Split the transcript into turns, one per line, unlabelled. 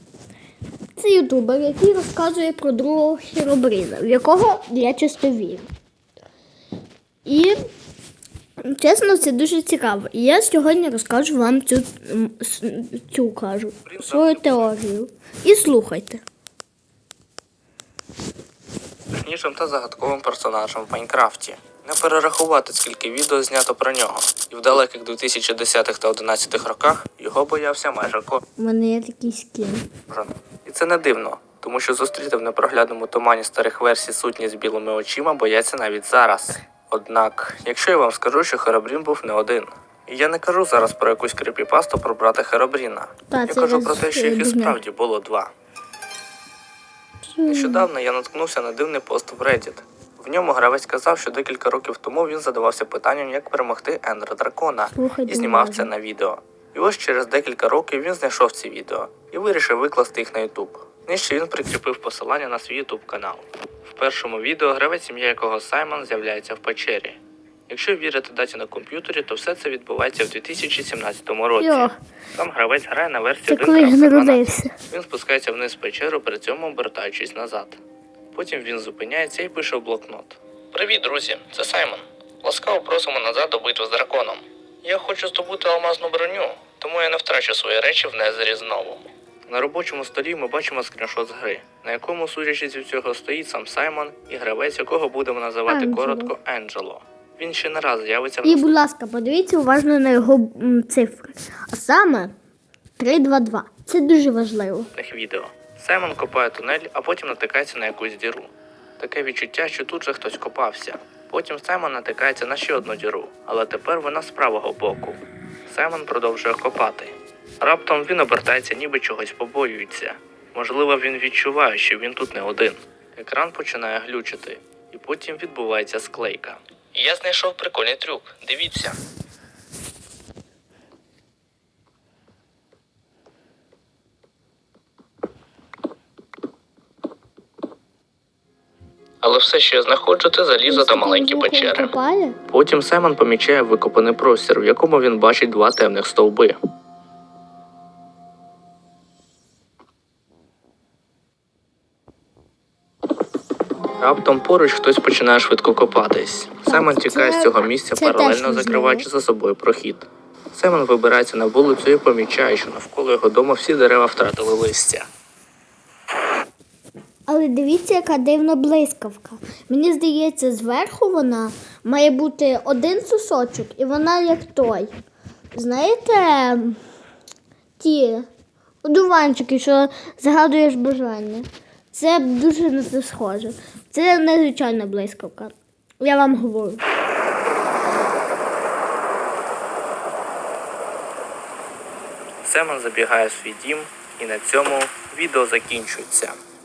Це ютубер, який розказує про другого хіробрина, в якого я часто вірю. І чесно, це дуже цікаво. І я сьогодні розкажу вам цю, цю кажу, свою теорію. І слухайте.
Технічним та загадковим персонажем в Майнкрафті. Не перерахувати, скільки відео знято про нього. І в далеких 2010-х та 11-х роках його боявся майже
У мене є такий скін.
І це не дивно, тому що зустріти в непроглядному тумані старих версій сутні з білими очима бояться навіть зараз. Однак, якщо я вам скажу, що Херобрін був не один. І я не кажу зараз про якусь кріпіпасту про брата Херобріна.
Та,
я
це
кажу про те, що їх і справді було два. Нещодавно я наткнувся на дивний пост в Reddit. В ньому гравець казав, що декілька років тому він задавався питанням, як перемогти Ендера Дракона, і знімав це на відео. І ось через декілька років він знайшов ці відео і вирішив викласти їх на YouTube. Нижче він прикріпив посилання на свій YouTube канал. В першому відео гравець, ім'я якого Саймон, з'являється в печері. Якщо вірити даті на комп'ютері, то все це відбувається в 2017 році.
Йо.
Сам гравець грає на версії 1.12.
коли я народився.
Він спускається вниз в печеру, при цьому обертаючись назад. Потім він зупиняється і пише в блокнот. Привіт, друзі! Це Саймон. Ласкаво просимо назад до битви з драконом. Я хочу здобути алмазну броню, тому я не втрачу свої речі в Незері знову. На робочому столі ми бачимо скріншот з гри, на якому, судячи зі всього, стоїть сам Саймон і гравець, якого будемо називати
Анджело.
коротко Енджело. Він ще не раз з'явиться в
І, будь ласка, подивіться уважно на його м, цифри. А саме 322. Це дуже важливо.
наступних відео. Саймон копає тунель, а потім натикається на якусь діру. Таке відчуття, що тут же хтось копався. Потім Саймон натикається на ще одну діру, але тепер вона з правого боку. Саймон продовжує копати. Раптом він обертається, ніби чогось побоюється. Можливо, він відчуває, що він тут не один. Екран починає глючити, і потім відбувається склейка. Я знайшов прикольний трюк. Дивіться. Але все, що я знаходжу, це залізо та маленькі печери.
Копає?
Потім Семен помічає викопаний простір, в якому він бачить два темних стовби. Раптом поруч хтось починає швидко копатись. Семен
це-
тікає з цього місця,
це теж
паралельно закриваючи за собою прохід. Семен вибирається на вулицю і помічає, що навколо його дому всі дерева втратили листя.
Але дивіться, яка дивна блискавка. Мені здається, зверху вона має бути один сосочок, і вона як той. Знаєте, ті одуванчики, що загадуєш бажання. Це дуже на це схоже. Це незвичайна блискавка. Я вам говорю.
Семен забігає в свій дім, і на цьому відео закінчується.